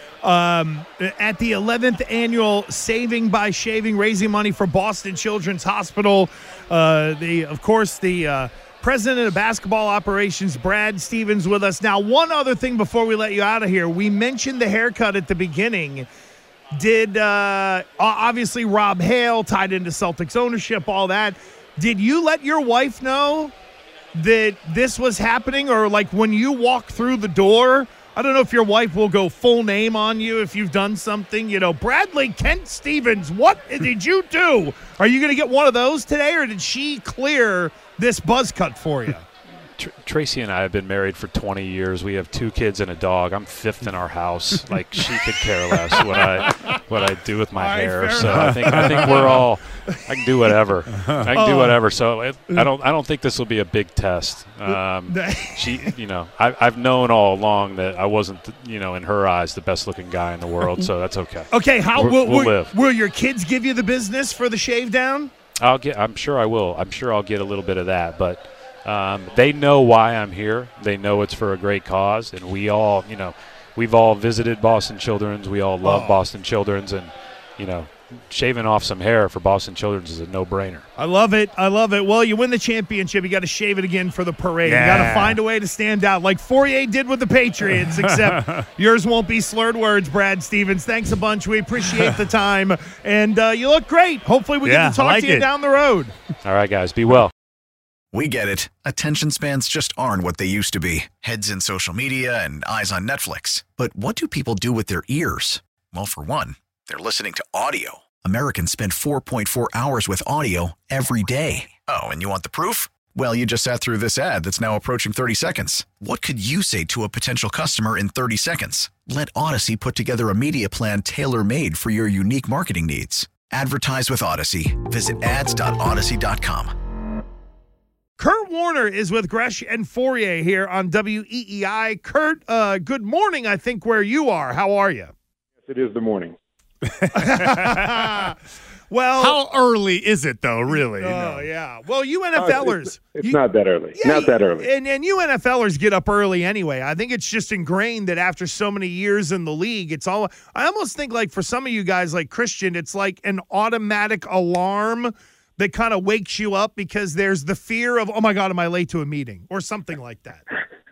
Um, at the 11th annual Saving by Shaving, raising money for Boston Children's Hospital. Uh, the, of course, the uh, president of basketball operations, Brad Stevens, with us. Now, one other thing before we let you out of here. We mentioned the haircut at the beginning. Did uh, obviously Rob Hale tied into Celtics ownership, all that. Did you let your wife know that this was happening, or like when you walk through the door? I don't know if your wife will go full name on you if you've done something. You know, Bradley Kent Stevens, what did you do? Are you going to get one of those today, or did she clear this buzz cut for you? Tr- Tracy and I have been married for 20 years. We have two kids and a dog. I'm fifth in our house. Like she could care less what I what I do with my right, hair. So enough. I think I think we're all. I can do whatever. I can do Oh. whatever. So it, I don't I don't think this will be a big test. Um, she, you know, I, I've known all along that I wasn't, you know, in her eyes, the best looking guy in the world. So that's okay. Okay, how We're- will, we'll live? will your kids give you the business for the shave down? I'll get. I'm sure I will. I'm sure I'll get a little bit of that, but um, they know why I'm here. They know it's for a great cause, and we all, you know, we've all visited Boston Children's. We all love Oh. Boston Children's, and you know, shaving off some hair for Boston Children's is a no-brainer. I love it. I love it. Well, you win the championship. You got to shave it again for the parade. You got to find a way to stand out, like Fauria did with the Patriots. Except yours won't be slurred words. Brad Stevens, thanks a bunch. We appreciate the time, and uh, you look great. Hopefully, we Yeah, get to talk like to you it. down the road. All right, guys, be well. We get it. Attention spans just aren't what they used to be heads in social media and eyes on Netflix. But what do people do with their ears? Well, for one, they're listening to audio. Americans spend 4.4 hours with audio every day. Oh, and you want the proof? Well, you just sat through this ad that's now approaching 30 seconds. What could you say to a potential customer in 30 seconds? Let Audacy put together a media plan tailor made for your unique marketing needs. Advertise with Audacy. Visit ads.audacy.com. Kurt Warner is with Gresh and Fauria here on WEEI. Kurt, uh, good morning. I think where you are. How are you? It is the morning. well, How early is it though? Really? Oh yeah. Well, you Oh, it's- NFLers. It's, it's you- not that early. Yeah, not that early. And and you NFLers get up early anyway. I think it's just ingrained that after so many years in the league, it's all. I almost think like for some of you guys, like Christian, it's like an automatic alarm that kind of wakes you up because there's the fear of, oh my god, am I late to a meeting or something like that.